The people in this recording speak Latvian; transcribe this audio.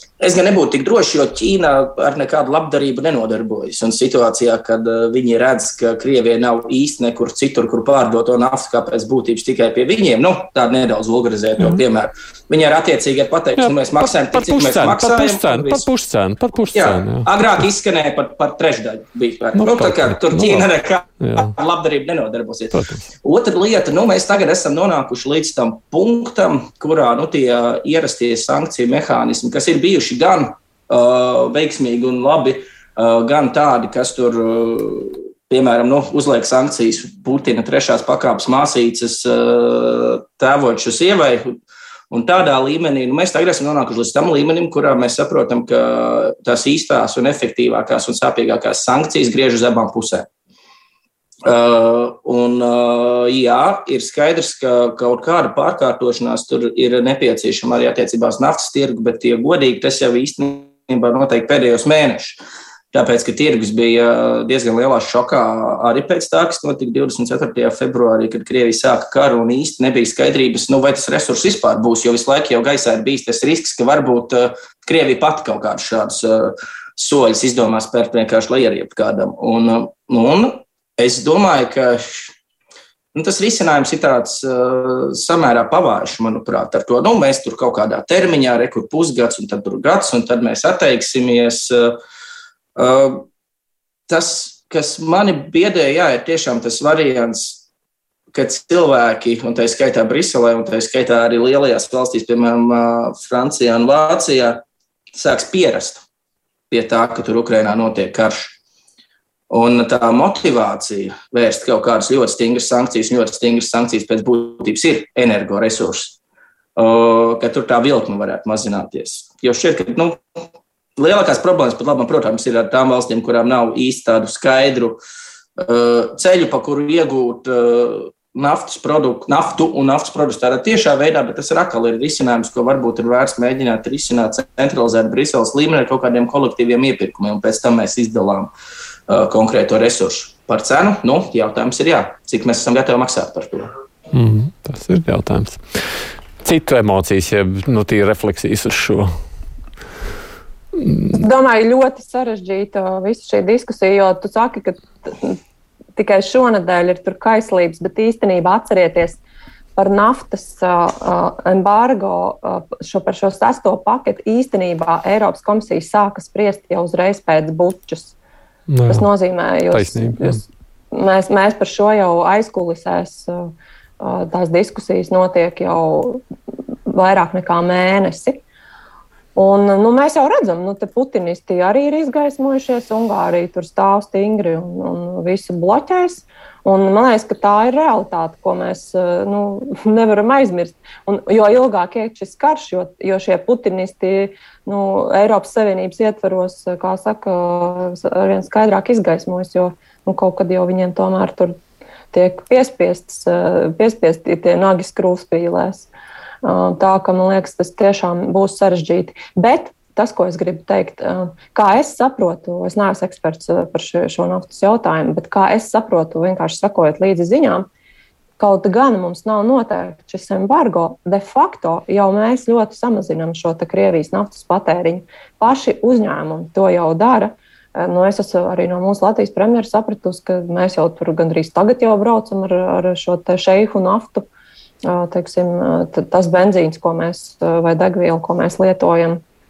Es gan nebūtu tik drošs, jo Ķīna ar nekādu labdarību nenodarbojas. Un situācijā, kad uh, viņi redz, ka Krievija nav īsti nekur citur, kur pārdot to naftu, kā pēc būtības tikai pie viņiem, nu, tādu nedaudz vulgarizēt to mm. piemēru. Viņi ar attiecīgi pateikt, ka nu, mēs maksājam tik, cik mēs maksājam. Par pušcēnu, par pušcēnu. Agrāk izskanēja par, par trešdaļu. Bija, nu, nu, tā kā tur nu, Ķīna nekā ar labdarību nenodarbosies. Protams. Otra lieta, nu, mēs tagad esam nonākuši līdz tam punktam, kurā nu, tie ierastie sankciju mehānismi, kas ir bijuši gan uh, veiksmīgi un labi, uh, gan tādi, kas tur. Uh, Piemēram, nu, uzliek sankcijas Putina trešās pakāpes māsīcas uh, tēvoču sievai, Un tādā līmenī nu, mēs tagad esam nonākuši līdz tam līmenim, kurā mēs saprotam, ka tās īstās un efektīvākās un sāpīgākās sankcijas griež uz abām pusēm. Uh, un, uh, jā, ir skaidrs, ka kaut kāda pārkārtošanās tur ir nepieciešama arī attiecībā uz naftas tirgu, bet, ja godīgi, tas jau īstenībā noteikti pēdējos mēnešus. Tāpēc, ka tirgus bija diezgan lielā šokā arī pēc tā, kas notika 24. februārī, kad Krievija sāka karu un īsti nebija skaidrības, nu, vai tas resurs vispār būs. Jo visu laiku jau gaisā ir bijis tas risks, ka varbūt uh, Krievija pati kaut kādus šādus uh, soļus izdomās spērt vienkārši lai arī kādam. Un, un Es domāju, ka nu, tas risinājums ir tāds uh, samērā pavājuši, manuprāt, ar to. Nu, mēs tur kaut kādā termiņā, rekur pusgads, un tad tur gads, un tad mēs atteiksimies. Uh, uh, tas, kas mani biedēja, jā, ir tiešām tas variants, kad cilvēki, un tā skaitā Briselē, un tā skaitā arī lielajās valstīs, piemēram, Francijā un Vācijā, sāks pierast pie tā, ka tur Ukrainā notiek karš. Un tā motivācija vērst kaut kādas ļoti stingras sankcijas, ļoti stingras sankcijas pēc būtības ir energoresursi, ka tur tā vilkme varētu mazināties. Jo šķiet, ka nu, lielākās problēmas pat labam, protams, ir ar tām valstīm, kurām nav īsti tādu skaidru ceļu, pa kuru iegūt naftas produktu, naftu un naftas produktus tādā tiešā veidā, bet tas ir atkal ir risinājums, ko varbūt ir vērts mēģināt risināt centralizēt Briseles līmenī ar kaut kādiem kolektīviem iepirkumiem, un pēc tam mēs izdalām uh, konkrēto resursu. Par cenu, nu, jautājums ir jā, cik mēs esam gatavi maksāt par to. Mm, tas ir jautājums. Citu emocijas, jeb nu, refleksijas uz šo. Es domāju, ļoti sarežģīta visa šī diskusija, jo tu saki, ka tikai šonadēļ ir tur kaislības, bet īstenībā atcerieties par naftas uh, embargo, uh, šo, par šo sesto paketu. Īstenībā Eiropas komisija sāka spriest jau uzreiz pēc bučus. No, Tas nozīmē, ka mēs, mēs par šo jau aizkulisēs. Uh, tās diskusijas notiek jau vairāk nekā mēnesi. Un, nu, mēs jau redzam, ka nu, putinisti arī ir izgaismojušies. Ungārija tur stāv stingri un, un visu bloķēs. Un, man liekas, ka tā ir realitāte, ko mēs nu, nevaram aizmirst. Un, jo ilgāk iet šis karš, jo, jo šie putinisti nu, Eiropas Savienības ietvaros, kā saka, arvien skaidrāk izgaismojas, jo nu, kaut kad jau viņiem tomēr tur tiek piespiestas, piespiesti tie nagi skrūvspīlēs. Tā ka man liekas, tas tiešām būs sarežģīti. Bet tas, ko es gribu teikt, kā es saprotu, es neesmu eksperts par šo, šo naftas jautājumu, bet kā es saprotu, vienkārši sakojot līdzi ziņām, kaut gan mums nav noteikts šis embargo, de facto jau mēs ļoti samazinām šo Krievijas naftas patēriņu. Paši uzņēmumi to jau dara. Nu, es esmu arī no mūsu Latvijas premjeras sapratusi, ka mēs jau tur gandrīz tagad jau braucam ar, ar šo šeihu naftu. Teiksim, tas benzīns, ko mēs, vai degviela, ko mēs lietojam,